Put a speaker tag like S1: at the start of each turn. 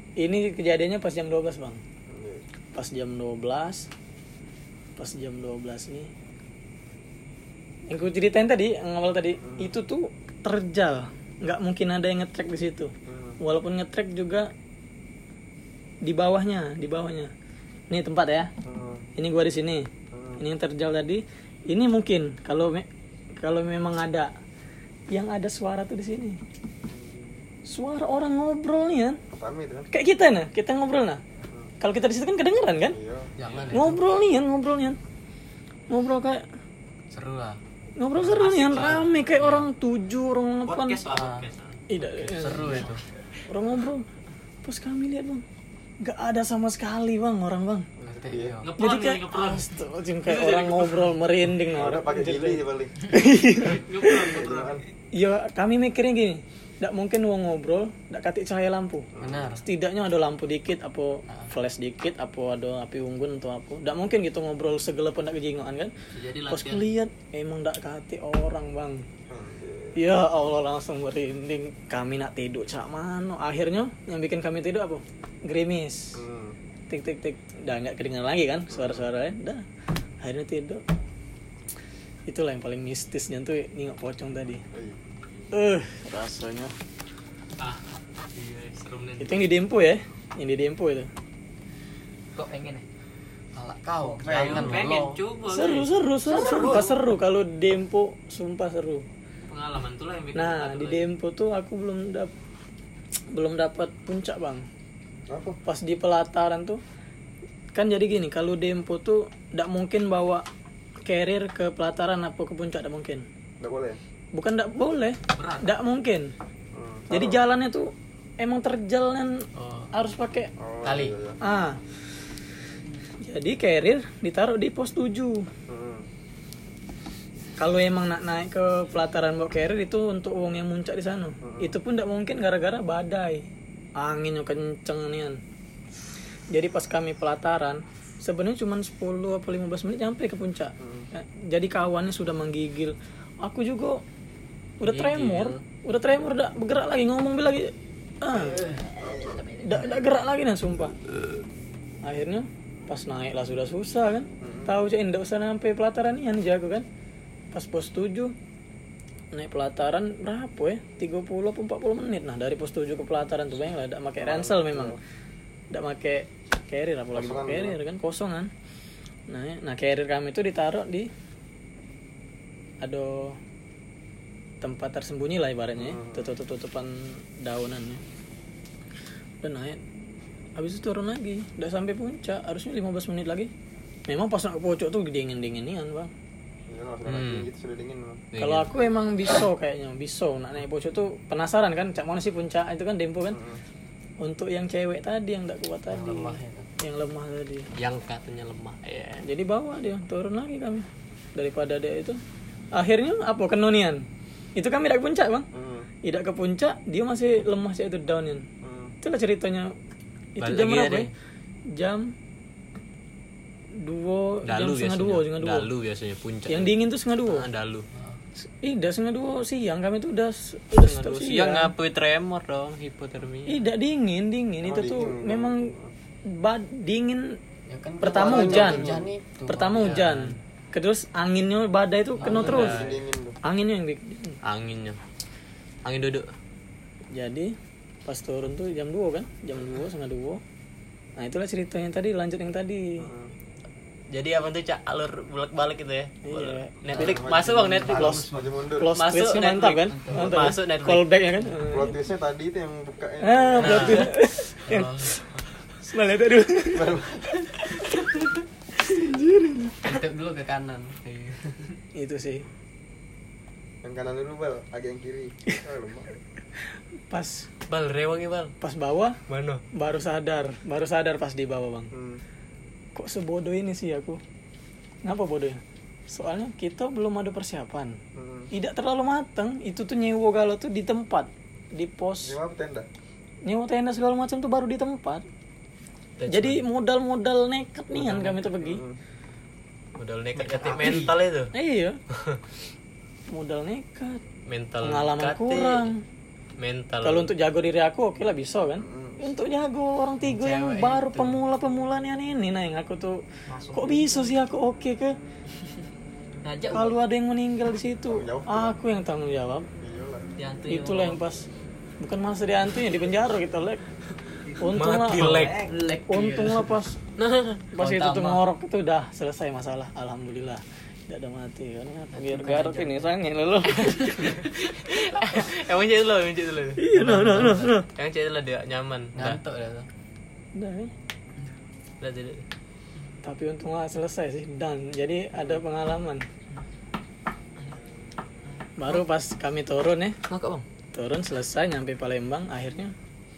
S1: Ini kejadiannya pas jam 12, Bang.
S2: Iya.
S1: Pas jam 12. Pas jam 12 nih. Yang ku ceritain tadi, yang awal tadi, itu tuh terjal. nggak mungkin ada yang ngetrack di situ.
S2: Hmm.
S1: Walaupun ngetrack juga di bawahnya, di bawahnya. Ini tempat ya.
S2: Hmm.
S1: Ini gua di sini.
S2: Hmm.
S1: Ini yang terjal tadi. Ini mungkin kalau me- kalau memang ada yang ada suara tuh di sini. Suara orang ngobrol nih kan. Kayak kita nah, kita ngobrol nah. Kalau kita di situ kan kedengeran kan?
S2: Iya.
S3: Jangan ya.
S1: Ngobrol nih kan, ngobrol nih kan. Ngobrol kayak
S3: Seru lah.
S1: Ngobrol seru nih kan, rame kayak orang tujuh, orang delapan. Tidak,
S3: Seru itu.
S1: orang ngobrol. Pas kami lihat bang, nggak ada sama sekali bang orang bang.
S3: Ngerti ya.
S1: Jadi kayak astagfirullahaladzim, kayak orang ngobrol merinding
S2: Orang pakai gili ya paling.
S4: Ngepron, ngepron.
S1: Ya kami mikirnya gini, tidak mungkin uang ngobrol, tidak katik cahaya lampu.
S3: Benar.
S1: Setidaknya ada lampu dikit, apa flash dikit, apa ada api unggun atau apa. Tidak mungkin gitu ngobrol segelap pun tidak kejingoan kan.
S4: Jadi
S1: Pas kulihat emang tidak katik orang bang. Ya Allah langsung merinding. Kami nak tidur cak mano. Akhirnya yang bikin kami tidur apa? Gerimis.
S2: Hmm.
S1: Tik tik tik. Udah nggak kedengeran lagi kan suara-suaranya. Udah. Akhirnya tidur. Itulah yang paling mistisnya tuh nengok pocong tadi. Eh, rasanya.
S4: Ah, iya, serem nih.
S1: Itu yang di Dempo ya? Yang di Dempo itu.
S5: Kok pengen ya?
S3: Kalau kau
S4: Pengen,
S3: jangan
S4: pengen
S3: lo.
S4: coba.
S1: Seru, seru, seru, sumpah seru kalau di Dempo, sumpah seru.
S4: Pengalaman tuh lah yang bikin
S1: Nah, di. Dempo tuh aku belum dap belum dapat puncak, Bang.
S2: Apa?
S1: Pas di pelataran tuh kan jadi gini, kalau Dempo tuh tidak mungkin bawa carrier ke pelataran apa ke puncak tidak mungkin.
S2: Enggak boleh.
S1: Bukan tidak boleh, tidak mungkin.
S2: Hmm.
S1: Jadi jalannya tuh emang terjalan
S3: Oh,
S1: harus pakai
S2: Oh,
S3: Tali.
S2: iya, iya.
S1: ah. Jadi carrier ditaruh di pos 7.
S2: Hmm.
S1: Kalau emang nak naik ke pelataran bawa carrier itu untuk uang yang muncak di sana. Itu pun tidak mungkin gara-gara badai. Anginnya kenceng nih kan. Jadi pas kami pelataran, sebenarnya cuma 10 atau 15 menit nyampe ke puncak. Ya, Jadi kawannya sudah menggigil. Aku juga udah tremor, udah tremor udah bergerak lagi ngomong lagi. Ah. Udah, udah gerak lagi nah sumpah. Akhirnya pas naik lah sudah susah kan. Tahu cek enggak usah sampai pelataran ini jago kan. Pas pos 7 naik pelataran berapa ya? 30 atau 40 menit nah dari pos 7 ke pelataran tuh bayang lah enggak pakai ransel memang. Enggak pakai carrier apalagi
S2: Kosongan
S1: carrier kan kosongan. Nah, ya. nah carrier kami itu ditaruh di ada tempat tersembunyi lah ibaratnya ya. tutup-tutupan daunannya. Dan naik habis itu turun lagi udah sampai puncak harusnya 15 menit lagi. Memang pas nak ke pojok tuh dingin dinginian bang.
S2: Iya, kalau naik
S1: aku emang biso kayaknya biso. Nak naik pojok tuh penasaran kan cak mana sih puncak? Itu kan dempo kan? Untuk yang cewek tadi yang tak kuat tadi.
S3: lemah itu.
S1: yang lemah tadi.
S4: Yang katanya lemah ya.
S1: Jadi bawa dia turun lagi kami. Daripada dia itu. Akhirnya apa? Kenonian itu kami tidak ke puncak bang
S2: Hmm.
S1: tidak ke puncak dia masih lemah sih itu downin
S2: Hmm.
S1: itulah ceritanya itu
S4: Balik
S1: jam
S4: lagi
S1: berapa
S4: ya,
S1: ya? jam dua jam
S4: dalu
S1: setengah
S4: biasanya
S1: dua setengah dua
S4: dalu biasanya puncak
S1: yang dingin tuh setengah dua
S4: ah, dalu
S1: Ih, udah setengah dua siang kami tuh udah udah stop
S4: siang
S1: siang.
S4: ngapui tremor dong hipotermia
S1: Ih, tidak dingin, dingin itu tuh memang bad, dingin.
S3: Ya kan
S1: Pertama hujan,
S3: hujan itu.
S1: pertama hujan, terus anginnya badai itu kena terus.
S2: Dingin.
S1: Anginnya yang bikin.
S4: Anginnya angin duduk
S1: Jadi pas turun tuh jam 2 kan, jam 2 setengah 2 Nah itulah ceritanya tadi, lanjut yang tadi.
S4: jadi apa tuh cak alur bolak balik gitu ya
S1: Iya.
S4: Netflix masuk bang Netflix
S2: Close maju mundur.
S1: Close
S4: Masuk
S1: twistnya mantap kan?
S4: Netflix.
S1: Mantap
S4: Masuk? Netflix.
S1: Callback ya kan?
S2: Plot twistnya tadi itu yang buka ya.
S1: Ah, plot twist. yang smell itu dulu.
S3: Intip dulu ke kanan.
S1: Itu sih.
S2: Yang kanan dulu bal, agak yang kiri. Oh, lemah.
S1: Pas
S4: bal rewang ya bal.
S1: pas bawah
S4: mana?
S1: baru sadar, baru sadar pas di bawah, Bang.
S2: Hmm.
S1: kok sebodoh ini sih aku? Kenapa bodohnya? Soalnya kita belum ada persiapan.
S2: Hmm.
S1: tidak terlalu matang itu tuh nyewa galau tuh di tempat. Di pos.
S2: Apa tenda?
S1: nyewa tenda segala macam tuh baru di tempat. Jadi modal-modal nekat nih kan kami tuh pergi.
S2: Hmm.
S4: modal nekat ketik mental itu.
S1: Iya modal nekat
S4: mental
S1: pengalaman
S4: kate,
S1: kurang.
S4: mental
S1: kalau untuk jago diri aku oke lah bisa kan? Untuk jago orang tiga yang baru pemula-pemula nih aneh ini nah yang aku tuh kok bisa sih aku oke ke?
S5: Ngajak
S1: kalau ada yang meninggal di situ aku yang tanggung jawab. Itulah yang pas. Bukan masa diantunya di penjara kita lek. Untung lah
S4: Mati, Lek.
S5: lek.
S1: Untung lah pas pas itu tuh ngorok itu udah selesai masalah alhamdulillah tidak ada mati kan? Biar garuk ini sange lalu
S4: emang cek dulu emang cek dulu
S1: iya no no no no.
S4: Yang cek dulu dia nyaman?
S3: Ngantuk dah tuh.
S1: udah kan
S4: udah tidak
S1: tapi untung lah selesai sih dan jadi ada pengalaman. Baru pas kami turun ya.
S4: Ngakak bang?
S1: Turun selesai nyampe Palembang akhirnya